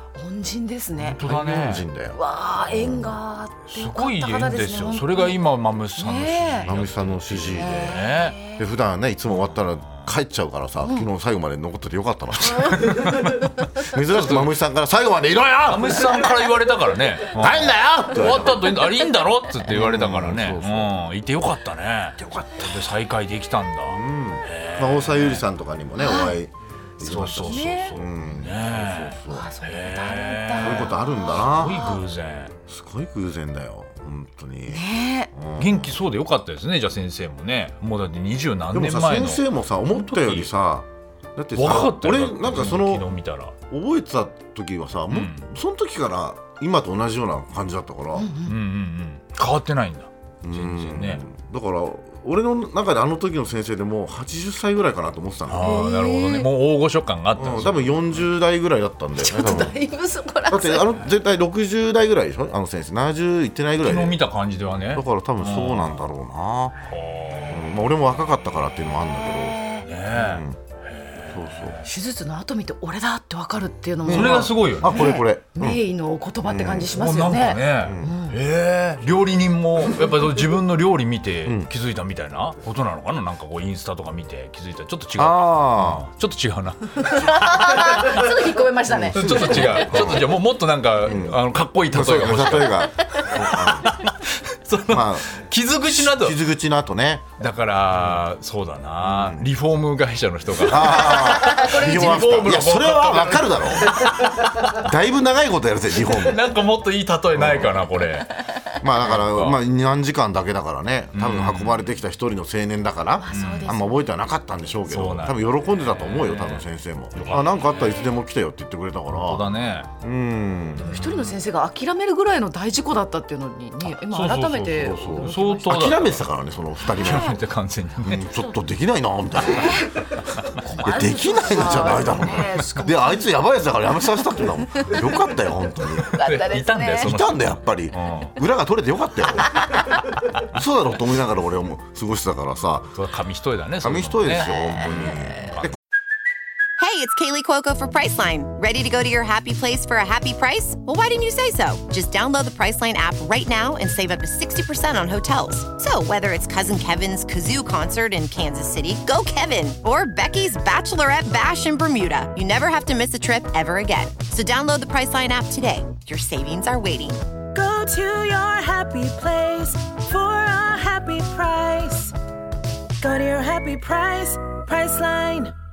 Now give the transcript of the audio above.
恩人ですね本当だね日本人だよわあ縁があってすよかごいった縁方ですねですよ本当にそれが今マムシさんの主ね直美さんの指示でねで普段はねいつも終わったら帰っちゃうからさ、昨日最後まで残っててよか ったな珍しくまむしさんから最後までいろよマムシさんから言われたからね 帰んだよ終わった後あれいいんだろっつって言われたからねうんそうそううんいてよかったねよかったで再会できたんだまあ、大沢ゆりさんとかにもねお会いできそまうしたそうそうしそうねねそうそうあそういうことあるんそういうだことあるんだすごない偶然すごい偶然だよ本当にねえ元気そうでよかったですねじゃあ先生もねもうだって二十で何も年さ前先の生もさ思ったよりさだって若かさったよ俺なんかその昨日見たら覚えてた時はさ、もうその時から今と同じような感じだったから、うんうんうん変わってないんだ全然ねだから俺の中であの時の先生でもう80歳ぐらいかなと思ってたの、ああなるほどねもう大御所感があったんうでんすよ多分40代ぐらいだったんだよね多分だいぶそこらだってあの絶対60代ぐらいでしょあの先生70いってないぐらい昨で日だ見た感じではねから多分そうなんだろうな、うんまあ、俺も若かったからっていうのもあるんだねけどそうそう手術の後見て俺だってわかるっていうのもそれがすごいよねあこれこれ、うん名医のお言葉って感じしますなよんかね。ね、ええ料理人もやっぱり そう自分の料理見て気づいたみたいなことなのかななんかこうインスタとか見て気づいたちょっと違うあちょっと違うなすぐ引っ込めましたねち。ょっと違うち ょっとじゃあもうもっとなんか、あのかっこいい例えあがそう欲しいか例えばそのまあ傷口など傷口の後ねだからそうだな、リフォーム会社の人がああ、リフォームリフォームいや、それはわかるだ ろ。だいぶ長いことやるぜ、リフォーム。なんかもっといい例えないかなこれまあ、だから、まあ、何時間だけだからね、多分運ばれてきた一人の青年だから。あんま覚えてはなかったんでしょうけそど、うなん多分喜んでたと思うよ、多分先生も。あ、なんかあったらいつでも来てよって言ってくれたかそうら。だねうん。一人の先生が諦めるぐらいの大事故だったっていうのにね、今改めてそう驚きまそうしそうたそう相当だ諦めてたからね、その二人諦目。めて完全にうねんちょっとできないなみたいな いやできないのじゃないだろねしかうもであいつやばいやつだからやめさせたってだもんよかったよ本当 によかったですねいたんだよそいのたんだよやっぱり、裏が取れてよかったよそうだろうと思いながら俺はもう過ごしてたからさ紙一重だね紙一重ですそよういうのもね本当にで Hey, it's Kaylee Cuoco for Priceline. Ready to go to your happy place for a happy price? Well, why didn't you say so? Just download the Priceline app right now and save up to 60% on hotels. So, whether it's Cousin Kevin's Kazoo concert in Kansas City, go Kevin, or Becky's Bachelorette Bash in Bermuda, you never have to miss a trip ever again. So, download the Priceline app today. Your savings are waiting. Go to your happy place for a happy price. Go to your happy price, price line.